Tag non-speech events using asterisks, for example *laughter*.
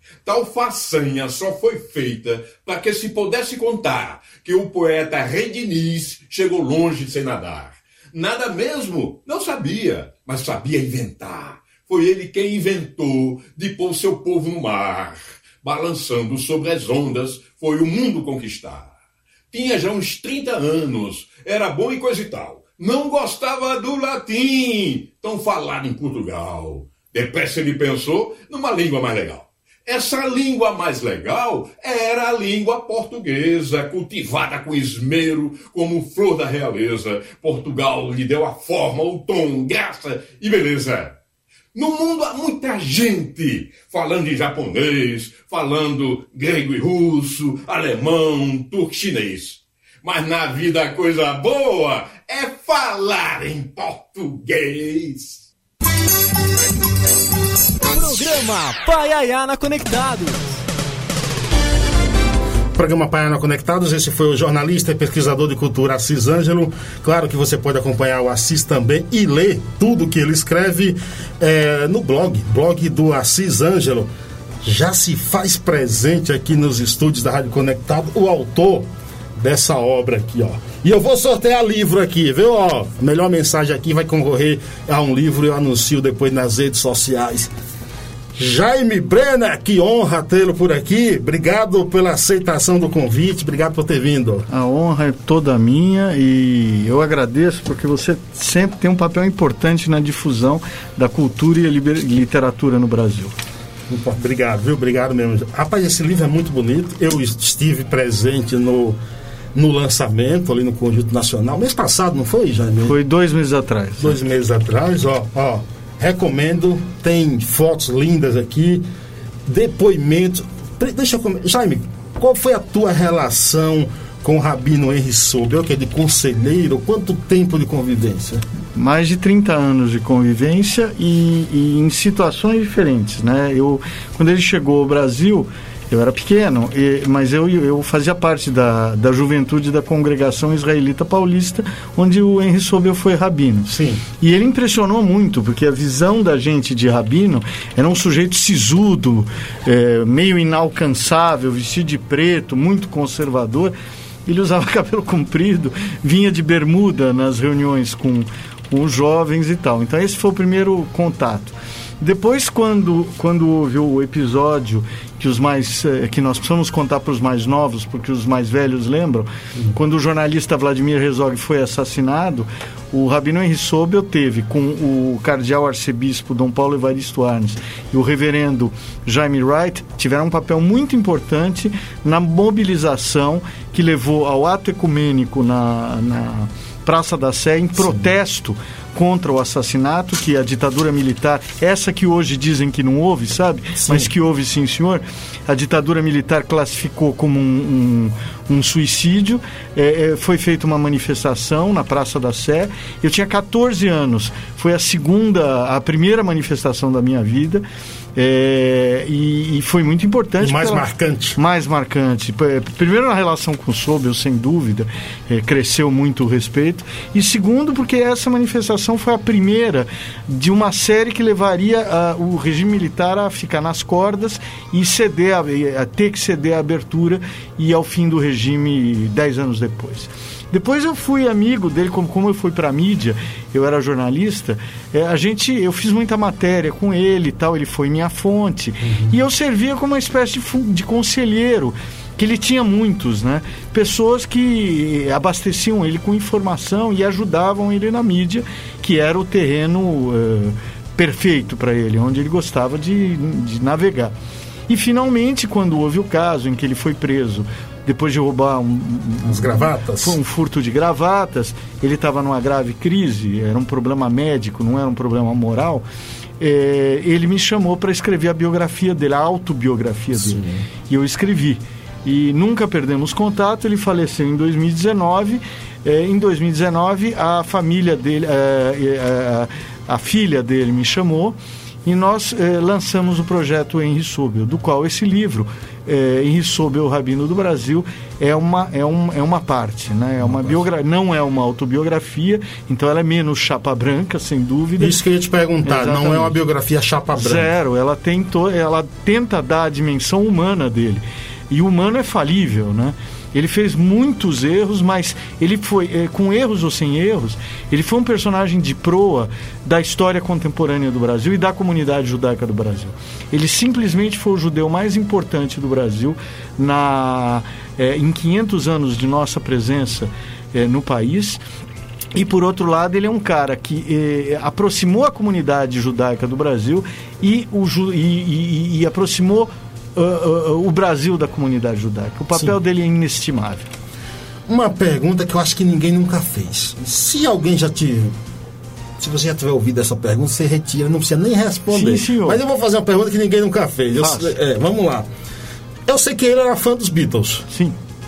Tal façanha só foi feita para que se pudesse contar que o poeta Rediniz chegou longe sem nadar. Nada mesmo, não sabia, mas sabia inventar Foi ele quem inventou de pôr seu povo no mar, balançando sobre as ondas, foi o mundo conquistar. Tinha já uns 30 anos, era bom e coisa e tal. Não gostava do latim, tão falado em Portugal. Depressa ele pensou numa língua mais legal. Essa língua mais legal era a língua portuguesa, cultivada com esmero como flor da realeza. Portugal lhe deu a forma, o tom, graça e beleza. No mundo há muita gente falando em japonês, falando grego e russo, alemão, turco chinês. Mas na vida a coisa boa é falar em português. Programa Paiaiana Conectados. Programa Paiana Conectados, esse foi o jornalista e pesquisador de cultura Assis Ângelo. Claro que você pode acompanhar o Assis também e ler tudo que ele escreve é, no blog, blog do Assis Ângelo. Já se faz presente aqui nos estúdios da Rádio Conectado o autor dessa obra aqui, ó. E eu vou sortear livro aqui, viu? Ó, melhor mensagem aqui vai concorrer a um livro, eu anuncio depois nas redes sociais. Jaime Brenner, que honra tê-lo por aqui. Obrigado pela aceitação do convite, obrigado por ter vindo. A honra é toda minha e eu agradeço porque você sempre tem um papel importante na difusão da cultura e literatura no Brasil. Obrigado, viu? Obrigado mesmo. Rapaz, esse livro é muito bonito. Eu estive presente no, no lançamento ali no Conjunto Nacional. Mês passado, não foi, Jaime? Foi dois meses atrás. Dois meses atrás, ó, ó. Recomendo, tem fotos lindas aqui, depoimentos. Deixa eu Jaime, qual foi a tua relação com o Rabino Henry Sobel, que é de conselheiro? Quanto tempo de convivência? Mais de 30 anos de convivência e, e em situações diferentes, né? Eu, quando ele chegou ao Brasil, eu era pequeno, e, mas eu, eu fazia parte da, da juventude da congregação israelita paulista, onde o Henry Sobel foi rabino. Sim. E ele impressionou muito, porque a visão da gente de rabino era um sujeito sisudo, é, meio inalcançável, vestido de preto, muito conservador. Ele usava *laughs* cabelo comprido, vinha de bermuda nas reuniões com, com os jovens e tal. Então, esse foi o primeiro contato. Depois, quando, quando houve o episódio que os mais eh, que nós precisamos contar para os mais novos, porque os mais velhos lembram, uhum. quando o jornalista Vladimir Herzog foi assassinado, o Rabino Henri Sobel teve com o cardeal arcebispo Dom Paulo Evaristo Arnes e o reverendo Jaime Wright tiveram um papel muito importante na mobilização que levou ao ato ecumênico na, na Praça da Sé em protesto Sim contra o assassinato, que a ditadura militar, essa que hoje dizem que não houve, sabe? Sim. Mas que houve sim, senhor. A ditadura militar classificou como um, um, um suicídio. É, é, foi feita uma manifestação na Praça da Sé. Eu tinha 14 anos. Foi a segunda, a primeira manifestação da minha vida. É, e, e, foi muito importante. E mais pela, marcante. Mais marcante. Primeiro, na relação com o Sobel, sem dúvida, é, cresceu muito o respeito. E segundo, porque essa manifestação foi a primeira de uma série que levaria a, o regime militar a ficar nas cordas e ceder, a, a ter que ceder a abertura e ao fim do regime dez anos depois. Depois eu fui amigo dele, como, como eu fui para a mídia, eu era jornalista, é, a gente, eu fiz muita matéria com ele e tal, ele foi minha fonte. Uhum. E eu servia como uma espécie de, de conselheiro que ele tinha muitos, né? Pessoas que abasteciam ele com informação e ajudavam ele na mídia, que era o terreno uh, perfeito para ele, onde ele gostava de, de navegar. E finalmente, quando houve o caso em que ele foi preso depois de roubar um, as gravatas, foi um furto de gravatas, ele estava numa grave crise, era um problema médico, não era um problema moral. É, ele me chamou para escrever a biografia dele, a autobiografia Sim. dele. E eu escrevi. E nunca perdemos contato, ele faleceu em 2019. É, em 2019, a família dele, é, a filha dele me chamou e nós eh, lançamos o projeto Henri Sobel, do qual esse livro, eh, Henri Sobel, o Rabino do Brasil, é uma, é um, é uma parte, né? é uma biografia, não é uma autobiografia, então ela é menos chapa branca, sem dúvida. Isso que eu ia te perguntar, Exatamente. não é uma biografia chapa branca. Zero, ela, tentou, ela tenta dar a dimensão humana dele. E o humano é falível, né? Ele fez muitos erros, mas ele foi, eh, com erros ou sem erros, ele foi um personagem de proa da história contemporânea do Brasil e da comunidade judaica do Brasil. Ele simplesmente foi o judeu mais importante do Brasil na, eh, em 500 anos de nossa presença eh, no país. E por outro lado, ele é um cara que eh, aproximou a comunidade judaica do Brasil e, o, e, e- e aproximou ah, ah, o Brasil da comunidade judaica. O papel Sim. dele é inestimável. Uma pergunta que eu acho que ninguém nunca fez. Se alguém já te. Se você já tiver ouvido essa pergunta, você retira, não precisa nem responder. Sim, senhor. Mas eu vou fazer uma pergunta que ninguém nunca fez. Eu é, vamos lá. Eu sei que ele era fã dos Beatles. Sim.